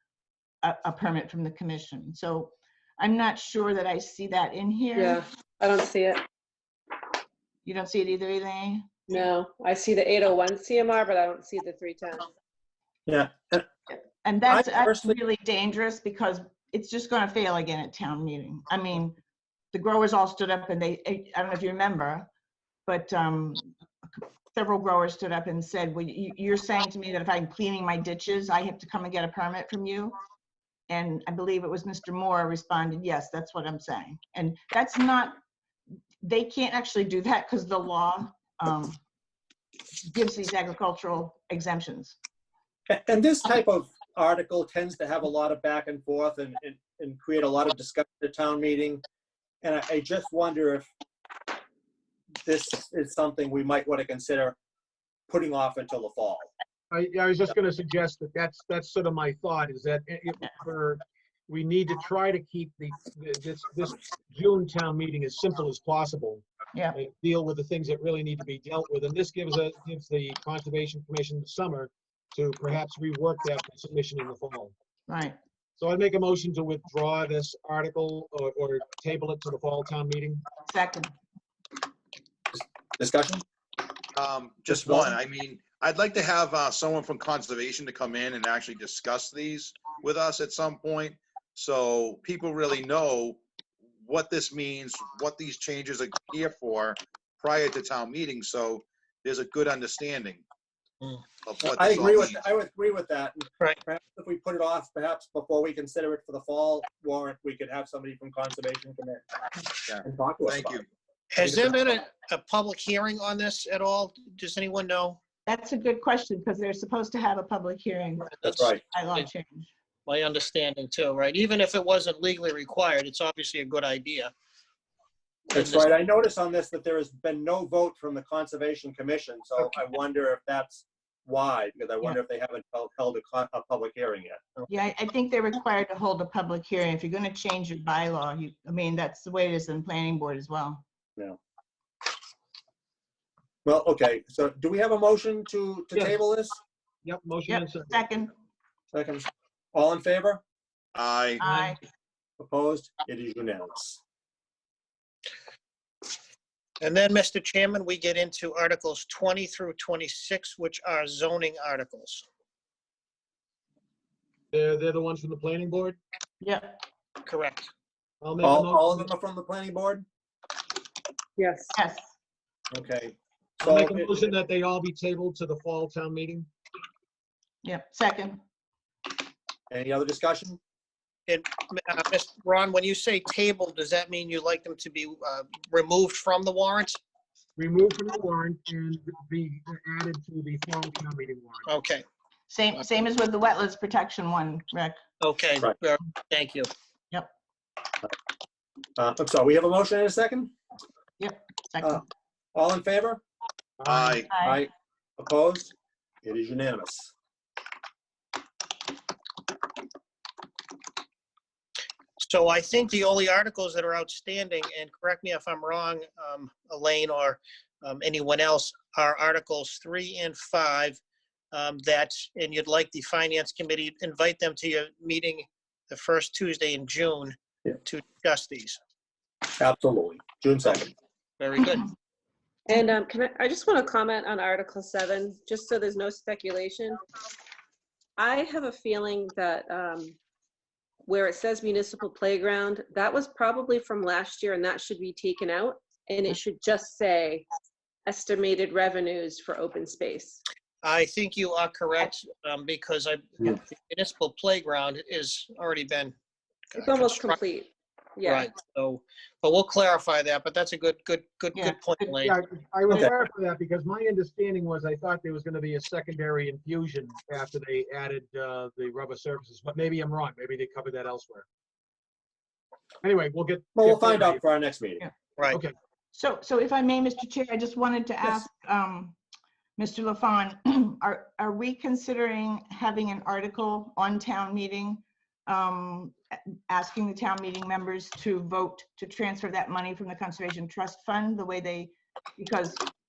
a, a permit from the commission. So I'm not sure that I see that in Yeah, here. I don't see it. You don't see it either, Elaine? No, I see the 801 CMR, but I don't see the 310. Yeah, and And that's, that's personally- really dangerous because it's just gonna fail again at town meeting. I mean, the growers all stood up and they, I don't know if you remember, but um, several growers stood up and said, well, you, you're saying to me that if I'm cleaning my ditches, I have to come and get a permit from you? And I believe it was Mr. Moore responded, yes, that's what I'm saying. And that's not, they can't actually do that because the law um, gives these agricultural exemptions. a- and this type of article tends to have a lot of back and forth and, and, and create a lot of discussion at town meeting. And I, I just wonder if this is something we might want to consider putting off until the fall. I, I was just gonna suggest that that's, that's sort of my thought, is that it, it- for, we need to try to keep the, this, this June town meeting as simple as possible. Yeah. And Deal with the things that really need to be dealt with, and this gives us, gives the Conservation Commission the summer to perhaps rework that submission in the fall. Right. So I'd make a motion to withdraw this article or, or table it to the fall town meeting. Second. Discussion? Um, just one? one, I mean, I'd like to have, uh, someone from conservation to come in and actually discuss these with us at some point. So people really know what this means, what these changes are here for prior to town meeting, so there's a good understanding. Mm. of what I this all agree with, means. I would agree with that. Right. Perhaps If we put it off, perhaps before we consider it for the fall warrant, we could have somebody from Conservation come in Yeah. and talk to us Thank about you. it. Has there been a, a public hearing on this at all? Does anyone know? That's a good question because they're supposed to have a public hearing That's right. by law Yeah. change. My understanding too, right? Even if it wasn't legally required, it's obviously a good idea. That's right. I noticed on this that there has been no vote from the Conservation Commission, so I wonder if that's why, because I wonder if they haven't held- held a, con- a public hearing yet. Oh. Yeah, I- I think they're required to hold a public hearing. If you're going to change your bylaw, you, I mean, that's the way it is in planning board as well. Well, okay, so do we have a motion to, to Yes. table this? Yep, motion Yep, and second. second, Second, all in favor? I, aye. Opposed? It is unanimous. And then, Mr. Chairman, we get into Articles 20 through 26, which are zoning articles. They're, they're the ones from the planning board. Yep, Correct. I'll make a All, all motion, of them are from the planning board? Yes. yes, Okay. I'll So, make a motion that they all be tabled to the fall town meeting. yep, second. any other discussion? Uh, Mr. Ron, when you say table, does that mean you'd like them to be uh, removed from the warrant? removed from the warrant and be added to the fall town meeting warrant. Okay, Same, same as with the wetlands protection one, Rick. okay, Right. uh, thank you. Uh, I'm sorry, we have a motion and a second? Second, Uh, All in favor? I. aye. Opposed? It is unanimous. So I think the only articles that are outstanding, and correct me if I'm wrong, um, Elaine or um, anyone else, are Articles 3 and 5 um, that, and you'd like the Finance Committee, invite them to your meeting the first Tuesday in June Yeah. to discuss these. Absolutely. June 2nd. Very good. And um, can I, I just want to comment on Article 7, just so there's no speculation. I have a feeling that um, where it says municipal playground, that was probably from last year and that should be taken out. And it should just say estimated revenues for open space. I think you are correct, um, because I, Yeah. the municipal playground is already been. uh, It's almost construct- complete. Yeah. Right, So, but we'll clarify that, but that's a good, good, good, Yeah, good point, Elaine. Yeah, I will Okay. clarify that because my understanding was I thought there was going to be a secondary infusion after they added uh, the rubber surfaces, but maybe I'm wrong. Maybe they covered that elsewhere. Anyway, we'll get. Well, we'll get find out clarity. for our next meeting. Right, Okay, So, so if I may, Mr. Chair, I just wanted to ask, um, Mr. LaFawn, are, are we considering having an article on town meeting? Um, a- asking the town meeting members to vote to transfer that money from the Conservation Trust Fund the way they, because